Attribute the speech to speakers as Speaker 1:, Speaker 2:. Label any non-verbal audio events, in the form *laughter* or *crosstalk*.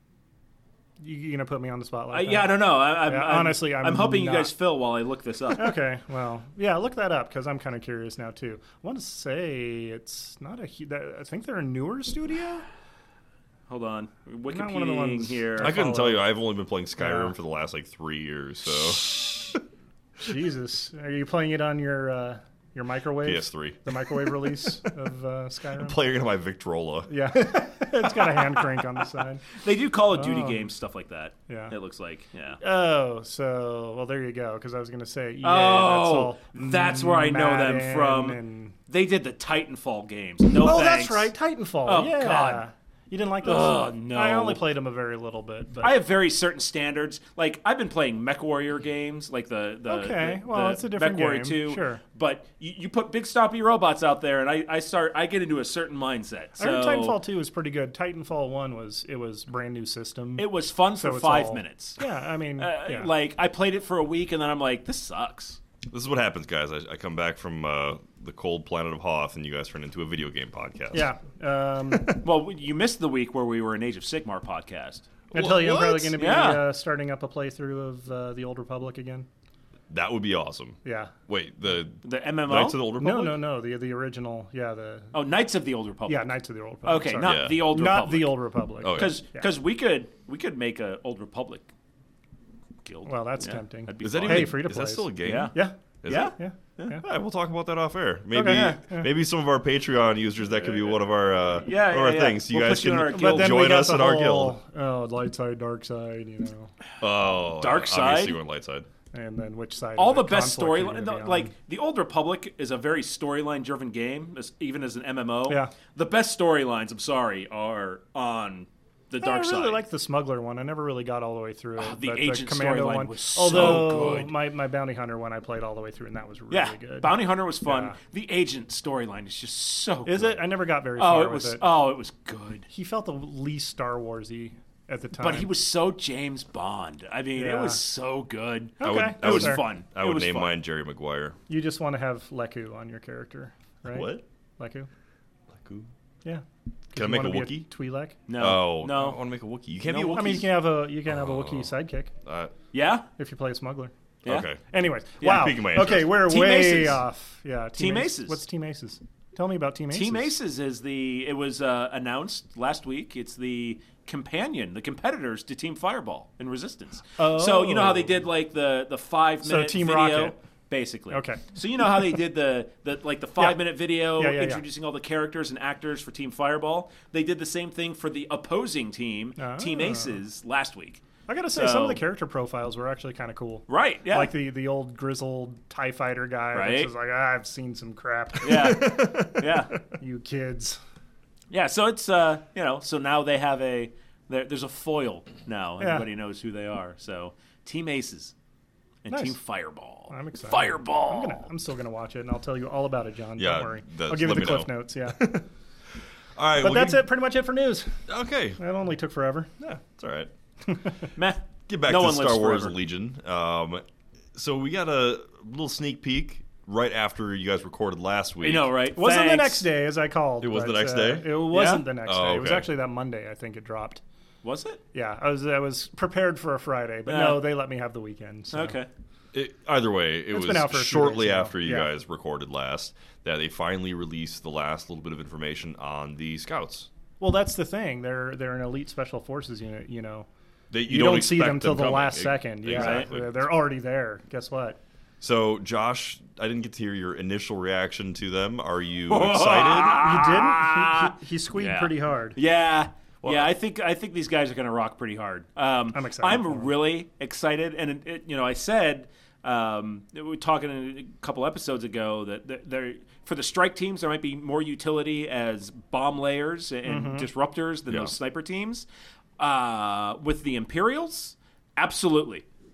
Speaker 1: You, you're going to put me on the spot
Speaker 2: I,
Speaker 1: like that?
Speaker 2: yeah, I don't know. I, I'm,
Speaker 1: Yeah,
Speaker 2: I'm-
Speaker 1: honestly, I'm
Speaker 2: hoping you guys
Speaker 1: not.
Speaker 2: fill while I look this up.
Speaker 1: *laughs* Okay, well, yeah, look that up because I'm kind of curious now too. I want to say it's not a. hu- that- I think they're a newer studio.
Speaker 2: Hold on,
Speaker 1: Not one of the
Speaker 2: Wikipedia
Speaker 1: ones-
Speaker 2: here.
Speaker 3: I couldn't tell
Speaker 1: follow
Speaker 3: you. I've only been playing Skyrim
Speaker 1: Yeah.
Speaker 3: for the last like three years. So
Speaker 1: Jesus, are you playing it on your uh, your microwave?
Speaker 3: PS3.
Speaker 1: the microwave release of uh,
Speaker 3: *laughs*
Speaker 1: Skyrim.
Speaker 3: playing my Victrola.
Speaker 1: yeah, *laughs* it's got a hand crank on the side.
Speaker 2: They do Call of Duty games, stuff like that.
Speaker 1: Oh. Yeah.
Speaker 2: it looks like. Yeah.
Speaker 1: Oh, so well, there you go. Because I was going to say,
Speaker 2: oh,
Speaker 1: yeah, that's all.
Speaker 2: that's, where I know them
Speaker 1: Madden
Speaker 2: from.
Speaker 1: and-
Speaker 2: They did the Titanfall games. No
Speaker 1: Oh,
Speaker 2: thanks.
Speaker 1: that's right, Titanfall.
Speaker 2: Oh,
Speaker 1: yeah.
Speaker 2: God.
Speaker 1: You didn't like those?
Speaker 2: Ugh, Oh, no.
Speaker 1: I only played them a very little bit. But
Speaker 2: I have very certain standards. Like I've been playing MechWarrior games, like the the
Speaker 1: Okay,
Speaker 2: the-
Speaker 1: well,
Speaker 2: the
Speaker 1: it's a different
Speaker 2: MechWarrior
Speaker 1: game,
Speaker 2: 2.
Speaker 1: sure.
Speaker 2: But you, you put big stompy robots out there, and I, I start I get into a certain mindset.
Speaker 1: I heard
Speaker 2: So
Speaker 1: Titanfall two was pretty good. Titanfall one was it was brand new system.
Speaker 2: It was fun
Speaker 1: So
Speaker 2: for
Speaker 1: it's
Speaker 2: five
Speaker 1: all-
Speaker 2: minutes.
Speaker 1: Yeah, I mean,
Speaker 2: Uh,
Speaker 1: yeah.
Speaker 2: Like I played it for a week, and then I'm like, this sucks.
Speaker 3: This is what happens, guys. I, I come back from uh, the cold planet of Hoth, and you guys turn into a video game podcast.
Speaker 1: yeah. Um,
Speaker 2: Well, you missed the week where we were an Age of Sigmar podcast.
Speaker 1: I tell you, I'm probably
Speaker 3: What?
Speaker 1: going to be
Speaker 2: Yeah.
Speaker 1: uh, starting up a playthrough of uh, the Old Republic again.
Speaker 3: that would be awesome.
Speaker 1: Yeah.
Speaker 3: Wait, the
Speaker 2: The MMO.
Speaker 3: Knights of the Old Republic.
Speaker 1: No, no, no. The the original. Yeah, the
Speaker 2: oh, Knights of the Old Republic.
Speaker 1: yeah Knights of the Old Republic.
Speaker 2: Okay,
Speaker 1: sorry.
Speaker 2: not
Speaker 3: Yeah.
Speaker 2: the Old
Speaker 1: Not
Speaker 2: Republic.
Speaker 1: the Old Republic.
Speaker 3: Oh, yeah.
Speaker 2: because
Speaker 1: Yeah.
Speaker 2: because we could we could make a Old Republic guild.
Speaker 1: Well, that's
Speaker 2: Yeah,
Speaker 1: tempting.
Speaker 2: that'd be
Speaker 3: Is that
Speaker 2: fun.
Speaker 3: even
Speaker 1: Hey,
Speaker 3: a-
Speaker 1: free to
Speaker 3: Is that
Speaker 1: play.
Speaker 3: still a game?
Speaker 2: Yeah.
Speaker 1: Yeah.
Speaker 3: Is
Speaker 2: Yeah.
Speaker 3: it?
Speaker 1: Yeah. Yeah.
Speaker 3: All right, we'll talk about that off air. Maybe
Speaker 1: Okay. Yeah, yeah.
Speaker 3: maybe some of our Patreon users that could be one of our uh,
Speaker 2: Yeah,
Speaker 3: one of
Speaker 2: yeah,
Speaker 3: our
Speaker 2: yeah.
Speaker 3: things. You
Speaker 2: We'll
Speaker 3: guys
Speaker 2: put you in
Speaker 3: can
Speaker 2: our guild. Then
Speaker 3: join
Speaker 1: got
Speaker 3: us
Speaker 1: the
Speaker 3: in our
Speaker 1: whole,
Speaker 3: guild.
Speaker 1: Oh, light side, dark side, you know,
Speaker 3: Oh,
Speaker 2: Dark
Speaker 3: Obviously,
Speaker 2: side?
Speaker 3: we're on light side.
Speaker 1: and then which side?
Speaker 2: all
Speaker 1: of
Speaker 2: the best
Speaker 1: conflict are you
Speaker 2: storyline.
Speaker 1: gonna be on?
Speaker 2: Like the Old Republic is a very storyline-driven game, as, even as an MMO.
Speaker 1: Yeah.
Speaker 2: The best storylines, I'm sorry, are on the dark
Speaker 1: I really
Speaker 2: side.
Speaker 1: liked the smuggler one. I never really got all the way through it.
Speaker 2: the
Speaker 1: but
Speaker 2: agent
Speaker 1: the commando
Speaker 2: storyline
Speaker 1: one,
Speaker 2: was so
Speaker 1: although
Speaker 2: good.
Speaker 1: my my bounty hunter one, I played all the way through, and that was really
Speaker 2: yeah,
Speaker 1: good.
Speaker 2: Bounty Hunter was fun.
Speaker 1: Yeah.
Speaker 2: The agent storyline is just so.
Speaker 1: is
Speaker 2: good.
Speaker 1: it? I never got very
Speaker 2: Oh,
Speaker 1: far
Speaker 2: it
Speaker 1: with
Speaker 2: was.
Speaker 1: it.
Speaker 2: Oh, it was good.
Speaker 1: He felt the least Star Warsy at the time,
Speaker 2: But he was so James Bond. I mean,
Speaker 1: Yeah. Oh,
Speaker 2: it was so good.
Speaker 3: I
Speaker 1: Okay,
Speaker 3: would, I
Speaker 1: that's
Speaker 2: It
Speaker 3: would,
Speaker 2: was
Speaker 1: fair.
Speaker 2: fun.
Speaker 3: I
Speaker 2: It
Speaker 3: would
Speaker 2: was
Speaker 3: name
Speaker 2: fun.
Speaker 3: mine Jerry Maguire.
Speaker 1: You just want to have Leku on your character, right?
Speaker 3: What?
Speaker 1: Leku?
Speaker 3: Leku?
Speaker 1: Yeah. 'Cause
Speaker 3: Can I
Speaker 1: you
Speaker 3: make a
Speaker 1: wanna be
Speaker 3: Wookiee?
Speaker 1: Twi'lek?
Speaker 2: No,
Speaker 3: Oh, I
Speaker 2: no.
Speaker 3: want to make a Wookiee. You can't
Speaker 2: No,
Speaker 3: be a Wookiee.
Speaker 1: I mean, you can have a you can have a Wookiee sidekick
Speaker 3: uh,
Speaker 2: Yeah.
Speaker 1: if you play a smuggler.
Speaker 2: Yeah.
Speaker 3: Okay.
Speaker 1: Anyways,
Speaker 2: Yeah.
Speaker 1: wow.
Speaker 3: Piquing my
Speaker 1: okay,
Speaker 3: interest.
Speaker 1: we're
Speaker 2: Team
Speaker 1: way
Speaker 2: Aces.
Speaker 1: off. Yeah,
Speaker 2: Team
Speaker 1: Ace-
Speaker 2: Aces.
Speaker 1: What's Team Aces? Tell me about Team Aces.
Speaker 2: Team Aces is the it was uh, announced last week. It's the companion, the competitors to Team Fireball and Resistance. So you know how they did like the the five minute
Speaker 1: So Team
Speaker 2: video.
Speaker 1: Rocket.
Speaker 2: Basically,
Speaker 1: Okay.
Speaker 2: So you know how they did the, the like the five minute video
Speaker 1: Yeah, yeah, yeah.
Speaker 2: introducing all the characters and actors for Team Fireball. They did the same thing for the opposing team, Team
Speaker 1: Ah.
Speaker 2: Aces, last
Speaker 1: *laughs*
Speaker 2: week.
Speaker 1: I gotta say, some
Speaker 2: So-
Speaker 1: of the character profiles were actually kind of cool.
Speaker 2: Right? Yeah.
Speaker 1: Like the, the old grizzled Tie Fighter guy,
Speaker 2: Right.
Speaker 1: which is like, "Ah, I've seen some crap,
Speaker 2: *laughs* yeah, yeah.
Speaker 1: you kids.
Speaker 2: Yeah, so it's uh, you know, so now they have a there, there's a foil now.
Speaker 1: Yeah.
Speaker 2: Everybody knows who they are. So Team Aces and
Speaker 1: Nice.
Speaker 2: Team Fireball.
Speaker 1: I'm excited.
Speaker 2: Fireball.
Speaker 1: I'm gonna, I'm still gonna watch it, and I'll tell you all about it, John.
Speaker 3: Yeah,
Speaker 1: Don't worry.
Speaker 3: that's-
Speaker 1: I'll give
Speaker 3: let
Speaker 1: you the
Speaker 3: me know. *laughs*
Speaker 1: cliff notes. Yeah, but
Speaker 3: all right, well,
Speaker 1: that's
Speaker 3: you-
Speaker 1: it. Pretty much it for news.
Speaker 3: Okay,
Speaker 1: That only took forever.
Speaker 3: yeah, it's all right.
Speaker 2: Meh.
Speaker 3: Get back
Speaker 2: no
Speaker 3: to
Speaker 2: one lives
Speaker 3: Star Wars
Speaker 2: forever.
Speaker 3: Legion. Um, so we got a little sneak peek right after you guys recorded last week.
Speaker 2: You know, right?
Speaker 1: It wasn't the
Speaker 2: Thanks.
Speaker 1: next day as I called.
Speaker 3: It was the
Speaker 1: but,
Speaker 3: next
Speaker 1: uh,
Speaker 3: day?
Speaker 1: It wasn't
Speaker 2: Yeah?
Speaker 1: the next
Speaker 3: Oh,
Speaker 1: day. It was
Speaker 3: okay.
Speaker 1: actually that Monday. I think it dropped.
Speaker 2: Was it?
Speaker 1: Yeah, I was I was prepared for a Friday, but
Speaker 2: Yeah.
Speaker 1: no, they let me have the weekend. So.
Speaker 2: Okay.
Speaker 3: It, either way, it
Speaker 1: It's
Speaker 3: was
Speaker 1: been out for a few
Speaker 3: shortly
Speaker 1: days now.
Speaker 3: after you
Speaker 1: Yeah.
Speaker 3: guys recorded last that they finally released the last little bit of information on the scouts.
Speaker 1: Well, that's the thing. They're they're an elite special forces unit. You know,
Speaker 3: They,
Speaker 1: you, don't, see
Speaker 3: expect
Speaker 1: them till the
Speaker 3: coming.
Speaker 1: last
Speaker 3: E-
Speaker 1: second. Yeah,
Speaker 3: exactly.
Speaker 1: They're- they're already there. Guess what?
Speaker 3: So, Josh, I didn't get to hear your initial reaction to them. Are
Speaker 2: *laughs*
Speaker 3: you excited?
Speaker 1: You didn't. He, he, he squeaked
Speaker 2: Yeah.
Speaker 1: pretty hard.
Speaker 2: Yeah. yeah, I think I think these guys are going to rock pretty hard. Um,
Speaker 1: I'm excited for 'em.
Speaker 2: I'm really excited, and it, it- you know, I said um, we were talking a couple episodes ago that th- there for the strike teams there might be more utility as bomb layers and
Speaker 1: Mm-hmm.
Speaker 2: disruptors than
Speaker 3: Yeah.
Speaker 2: those sniper teams. Uh, with the Imperials, absolutely.